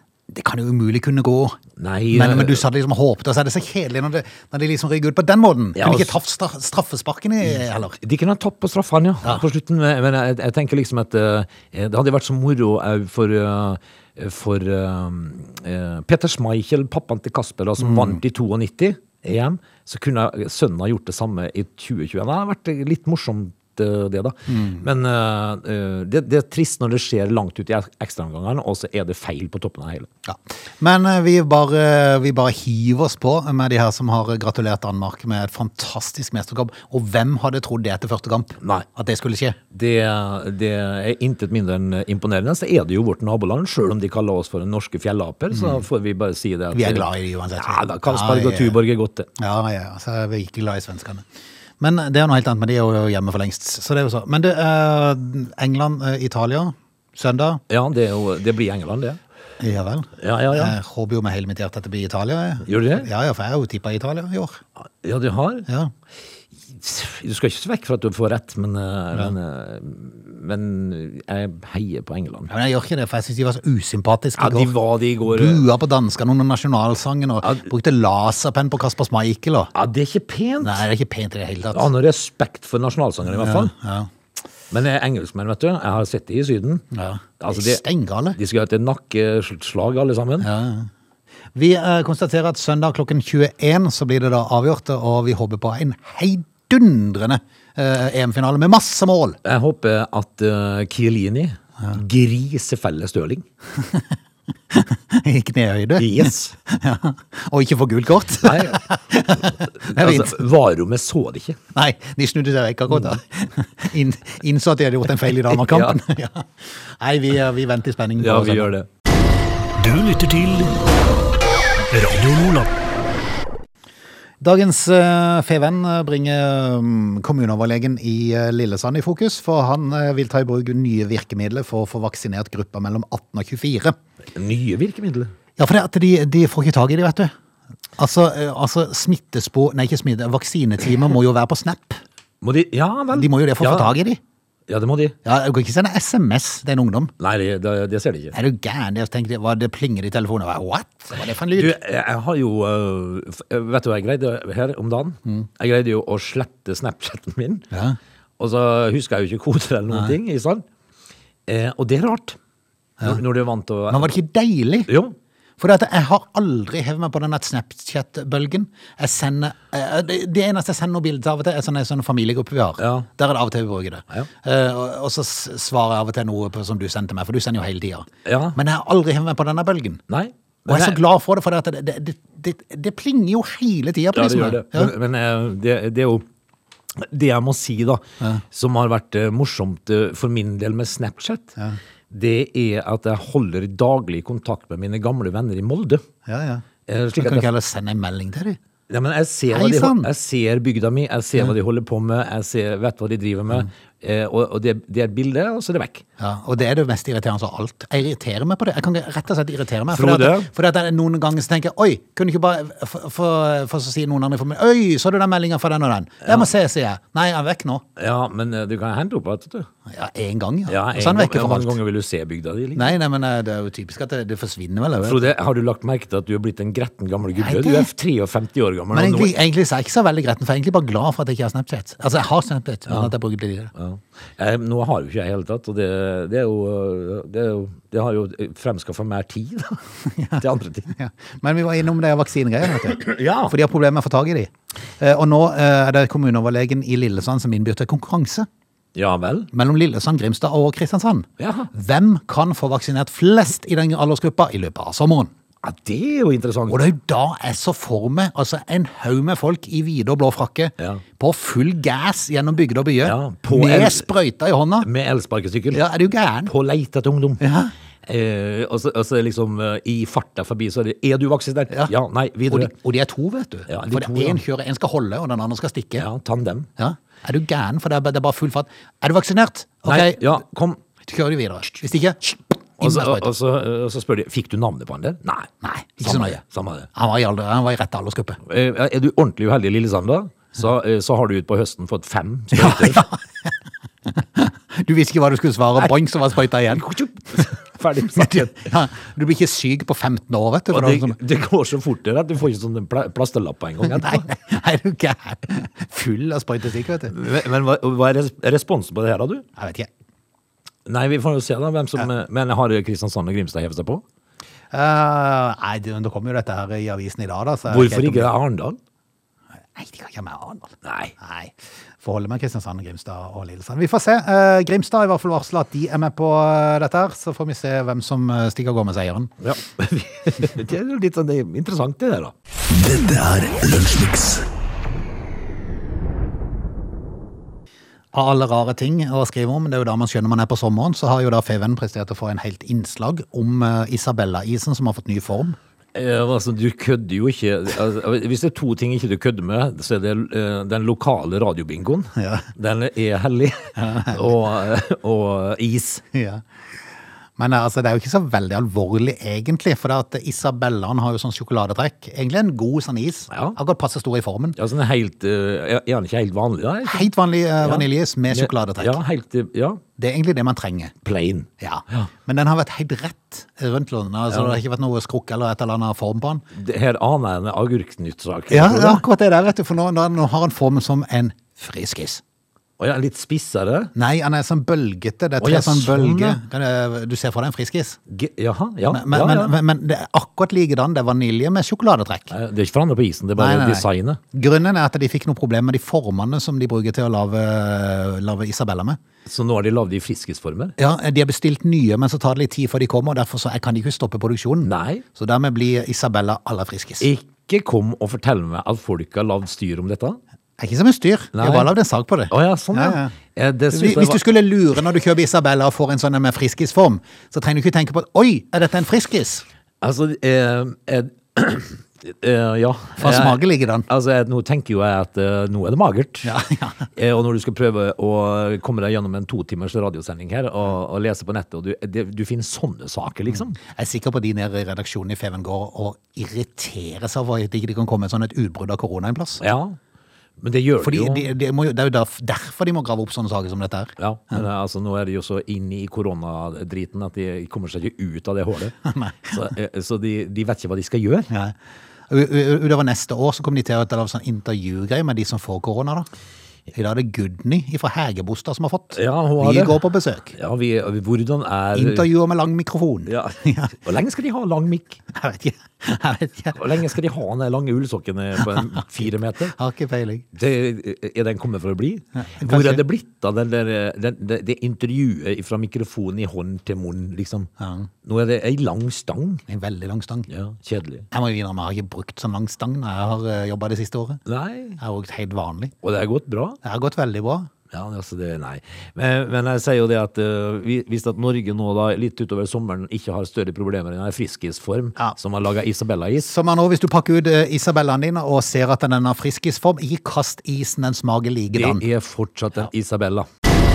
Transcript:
det kan jo umulig kunne gå. Nei, men, eh, men du satt liksom og håpte, og så er det så kjedelig når, det, når de liksom rygger ut på den måten. Ja, Mm. kunne altså- ikke tatt stra straffesparken i heller. De kunne ha tapt på straffene, ja, på slutten. Men men jeg, jeg tenker liksom at eh, det hadde vært så moro eh, for eh, for eh, eh, Peter Schmeichel, pappaen til Kasper, da, som vant i 92 EM, så kunne eh, sønnen ha gjort det samme i 2021. Det hadde vært litt morsomt, eh, det, da. Men eh, eh, det, det er trist når det skjer langt ut i ek- ekstraomgangene, og så er det feil på toppen av det hele. Ja. Men eh, vi bare, vi bare hiver oss på med de her som har gratulert Danmark med et fantastisk mesterkamp. Og hvem hadde trodd det etter første kamp? Nei. At det skulle skje? Det, det er intet mindre enn eh, imponerende. Så er det jo vårt naboland, sjøl om de kaller oss for norske fjellaper. Så får vi bare si det. At, Mm. Vi er glad i de uansett. Ja, da, Ja, Karlsberg ja, og ja. Tuborg er godt, det. Ja, ja, ja. så er vi ikke glad i svenskene. Men det er jo noe helt annet, men de er jo hjemme for lengst. Så det er jo så. Men det, eh, England, eh, Italia, søndag. Ja, det, er jo, det blir England, det. Ja vel. Ja, ja, ja. Jeg håper jo med hele mitt hjerte at det blir Italia. jeg. Gjør du det? Ja, ja, for jeg har jo tippa Italia i år. Ja, du har. Ja. Du skal ikke se vekk fra at du får rett, men, eh, men, eh, men jeg heier på Ja, England. men jeg gjør ikke det, for jeg syns de var så usympatiske Ja, i går. de var det i går. eh, Bua på danskene under nasjonalsangen og brukte laserpenn på Kasper Schmeichel. Og. Ja, det er ikke pent. Nei, det er ikke pent i det hele tatt. Han har respekt for nasjonalsangeren, i hvert fall. Ja, Men jeg er engelskmenn, vet du. Jeg har sett de i Syden. ja. Altså, de er det- steingale. De skal ha et nakkeslag, alle sammen. Ja, ja. Vi eh, konstaterer at søndag klokken 21 så blir det da avgjort, og vi håper på en heidundrende eh, EM-finale med masse mål. Jeg håper at uh, Chiellini grisefeller Stirling. I knehøyde. Yes. Ja. Og ikke for gult kort. Nei, Det er fint. altså, varerommet så det ikke. Nei, de snudde seg vekk akkurat Mm. da. In, innså at de hadde gjort en feil i Danmark-kampen. ja. Nei, vi, eh, vi venter i spenning. på Ja, vi søndag. gjør det. Du lytter til Radio Nordland. Dagens uh, Feven eh, bringer mm, kommuneoverlegen i eh, Lillesand i fokus, for han eh, vil ta i bruk nye virkemidler for å få vaksinert gruppa mellom 18 og 24. Nye virkemidler. Ja, for det at de, de får ikke tak i de, vet du. Altså, eh, altså smittespor... Nei, ikke smitte... Vaksinetimer må jo være på Snap. Må de Ja vel. De må jo det for å ja. få tak i de. Ja, det må de. Ja, du kan ikke sende SMS til en ungdom. Nei, det, det, det ser de ikke. Er du gæren? Jeg tenkte, hva, det plinger i telefonen. Hva- What? Hva er det for en Du, lyd? jeg- jeg har jo øh, f- Vet du hva jeg greide her om dagen? Jeg greide jo å slette Snapchatten min. Mm. Ja. Og så husker jeg jo ikke koder eller noen ting. Ikke sant? Eh, og det er rart. Når, når du er vant til å Men var det ikke deilig? Jo. For det at jeg har aldri hevet meg på den Snapchat-bølgen. Jeg sender, eh, det det eneste jeg sender noen bilder av og til, er sånne, sånne familiegrupper vi har. Ja. Der er det av og til vi bruker det. Ja. Eh, og, og så s- svarer jeg av og til noe på, som du sendte meg, for du sender jo hele tida. Ja. Men jeg har aldri hevet meg på denne bølgen. Nei. Og jeg er så Nei. glad for det, for det, at det, det, det, det, det plinger jo hele tida. Ja, det gjør det. liksom. Ja. Men, men eh, det, det er jo det jeg må si, da, som har vært eh, morsomt eh, for min del med Snapchat, det er at jeg holder daglig kontakt med mine gamle venner i Molde. Ja, ja. Eh, Så Slik kan at ikke jeg, heller sende en melding til dem. Ja, men jeg ser, hva de, Heisann! jeg ser bygda mi, jeg ser hva de holder på med, jeg ser, vet hva de driver med. Eh, og og det, det er et bilde, og så er det vekk. Ja, og det er det mest irriterende av alt. Jeg irriterer meg på det. Jeg kan ikke rett og slett irritere meg. Frode? Fordi at, fordi at jeg noen ganger så tenker jeg, oi, kunne ikke bare for, for, for så sier noen andre for meg, oi, så du den meldingen fra den og den? Jeg må se, sier jeg. Nei, han er vekk nå. Ja, men eh, du kan hente opp igjen, vet du. Ja, en gang, ja. Ja, Og så er han vekke for mange alt. ganger vil du se bygda di. Liksom. Nei, nei, men eh, det er jo typisk at det, det forsvinner vel. jeg vet. Frode, har du lagt merke til at du er blitt en gretten gammel gubbe? Nei, Du det- er 53 år gammel. Men og nå- egentlig, egentlig så er jeg ikke så veldig gretten, for jeg er egentlig bare glad for at jeg ikke har Snapchat. Altså, jeg har Snapchat, men at jeg bruker det lite. Ja. Jeg, nå har jo ikke jeg i hele tatt, og det, det, er jo, det, er jo, det har jo fremskaffa mer tid da, til andre ting. Ja. Men vi var innom det vaksinegreiene, vet du. Ja. For de har problemer med å få tak i de. Eh, Og nå eh, er det kommuneoverlegen i Lillesand som innbyr til konkurranse ja vel. mellom Lillesand, Grimstad og Kristiansand. Ja. Hvem kan få vaksinert flest i den aldersgruppa i løpet av sommeren? Ja, det er jo interessant. Og det er jo da jeg så for meg altså en haug med folk i hvite og blå frakke Ja. på full gass gjennom bygder og byer Ja, på med en- sprøyta i hånda. Med elsparkesykkel. Ja, er du gæren? På leit etter ungdom. Ja. Eh, og så og så liksom eh, i farta forbi, så er det Er du vaksinert? Ja. nei, Og videre. de, og de er to, vet du. Ja, de for to, det er ja. en kjører, en skal holde, og den andre skal stikke. Ja, tandem. Ja. Er du gæren? For det er, bare- det er bare full fart. Er du vaksinert? Ok, Nei, ja, kom. så kjører de videre. Hvis ikke inn Og med så, og, sprøyta. og så, og så spør de Fikk du navnet på han der? Nei. Nei, ikke så Samme nøye. det, Samme det. Han var i, alder, han var i rett aldersgruppe. Eh, Er du ordentlig uheldig i Lillesand, da, så, eh, så har du utpå høsten fått fem Ja, sprøyter. ja. Du visste ikke hva du skulle svare. Boing, så var sprøyta igjen. Ferdig med saken. Ja, du blir ikke syk på 15 år, vet du. for Og det er det, sånn- det går så fort der at du får ikke sånne pla- plasterlapper engang. Nei, etterpå. nei, nei, er du gæren? Full av sprøytestikk, vet du. Men, men hva, hva er res- responsen på det her, da, du? Jeg vet ikke. Nei, vi får jo se da hvem som eh, Men har Kristiansand og Grimstad hevet seg på? Eh, nei, det, det kommer jo dette her i avisen i dag, da. Så jeg vet Hvorfor om ikke det- Arendal? Nei, de kan ikke ha med Arendal. Nei. Nei. Forholder meg Kristiansand, Grimstad og Lillesand. Vi får se. Eh, Grimstad har i hvert fall varsla at de er med på eh, dette, her, så får vi se hvem som eh, stikker av gårde med seieren. Ja. det er jo litt sånn det er interessant, det der, da. Dette er Lunsjmix. Av alle rare ting å skrive om, det er jo da man skjønner man er på sommeren, så har jo da Feven prestert å få en helt innslag om eh, Isabella-isen som har fått ny form. Eh, altså, du kødder jo ikke altså, Hvis det er to ting ikke du kødder med, så er det eh, den lokale radiobingoen. Ja. Den er hellig. Og, eh, og is. Ja. Men eh, altså, det er jo ikke så veldig alvorlig egentlig, for det at Isabellaen har jo sånn sjokoladetrekk. Egentlig en god sånn is. Ja. Akkurat passe stor i formen. Ja, sånn helt eh, Er den ikke helt vanlig, da? ikke? Helt vanlig eh, vaniljeis med sjokoladetrekk. Ja, helt eh, Ja. Det er egentlig det man trenger. Plain. Ja. Ja. Men den har vært helt rett rundt Lund. Altså, Ja. Det har ikke vært noe skrukk eller et eller annet form på den. Det her aner jeg en agurknyttsak. Ja, det er akkurat det der, vet du. For nå, nå, nå har han formen som en friskis. Og jeg er litt spissere. Nei, han er sånn bølgete. Det er Å, tre ja, sånn sånn, ja. bølger. Kan jeg- Du ser for deg en friskis. G jaha, ja. Men, men, ja, ja. men, men, men det er akkurat likedan. Det er vanilje med sjokoladetrekk. Nei, det er ikke forandret på isen, det er bare designet. Grunnen er at de fikk noe problem med de formene som de bruker til å lage, lage Isabella med. Så nå har de lagd det i friskisformer? Ja, De har bestilt nye, men så tar det litt tid før de kommer. og Derfor så jeg kan ikke stoppe produksjonen. Nei. Så dermed blir Isabella aller friskis. Ikke kom og fortell meg at folk har lagd styr om dette. Å Det er ikke som en styr. Nei. Jeg har bare lagd en sak på det. ja, sånn ja. Ja, ja. Eh, Det Hvis, synes jeg hvis du var... skulle lure når du kjøper Isabella og får en sånn en med friskisform, så trenger du ikke tenke på at oi, er dette en friskis? Altså, eh, eh, eh, ja. Fra Eh, smaken ligger den. Altså, jeg, nå tenker jo jeg at eh, nå er det magert. Ja, ja. Eh, og når du skal prøve å komme deg gjennom en to timers radiosending her, og, og lese på nettet, og du, det, du finner sånne saker, liksom. Jeg er sikker på de nede i redaksjonen i Feven går og irriterer seg over at ikke det kan komme sånn et utbrudd av korona en plass. Ja. Men det gjør Fordi det jo. de, de må jo, Det er jo derf- derfor de må grave opp sånne saker som dette her. Ja, men eh, altså nå er de jo så inn i koronadriten at de kommer seg ikke ut av det hullet. så eh, så de, de vet ikke hva de skal gjøre. Ja. U- u- Utover neste år så kommer de til å ha sånn intervjugreie med de som får korona. da. I dag er det Gudny fra Hegebostad som har fått. Ja, hun har vi det. går på besøk. Ja, vi, hvordan er Intervjuer med lang mikrofon. Ja. Ja. Hvor lenge skal de ha lang mikk? Jeg vet ikke. Jeg vet ikke. Hvor lenge skal de ha den der lange ullsokken på en fire meter? Har ikke peiling. Det, er den kommet for å bli? kanskje. Hvor er det blitt av den der, den, det, det intervjuet fra mikrofonen i hånd til munn, liksom? Ja. Nå er det ei lang stang. En veldig lang stang. Ja, kjedelig. Jeg må jo innrømme, jeg har ikke brukt sånn lang stang når jeg har jobba det siste året. Nei. Jeg har brukt helt vanlig. Og det er gått bra. Det har gått veldig bra. Ja, altså det, nei. Men, men jeg sier jo det at eh, vi- hvis at Norge nå da, litt utover sommeren ikke har større problemer enn en friskisform Ja. som har laga Isabella-is Som er nå, hvis du pakker ut eh, Isabellaen din og ser at den har friskisform, ikke kast isen dens mage Det likedan. er fortsatt en Isabella.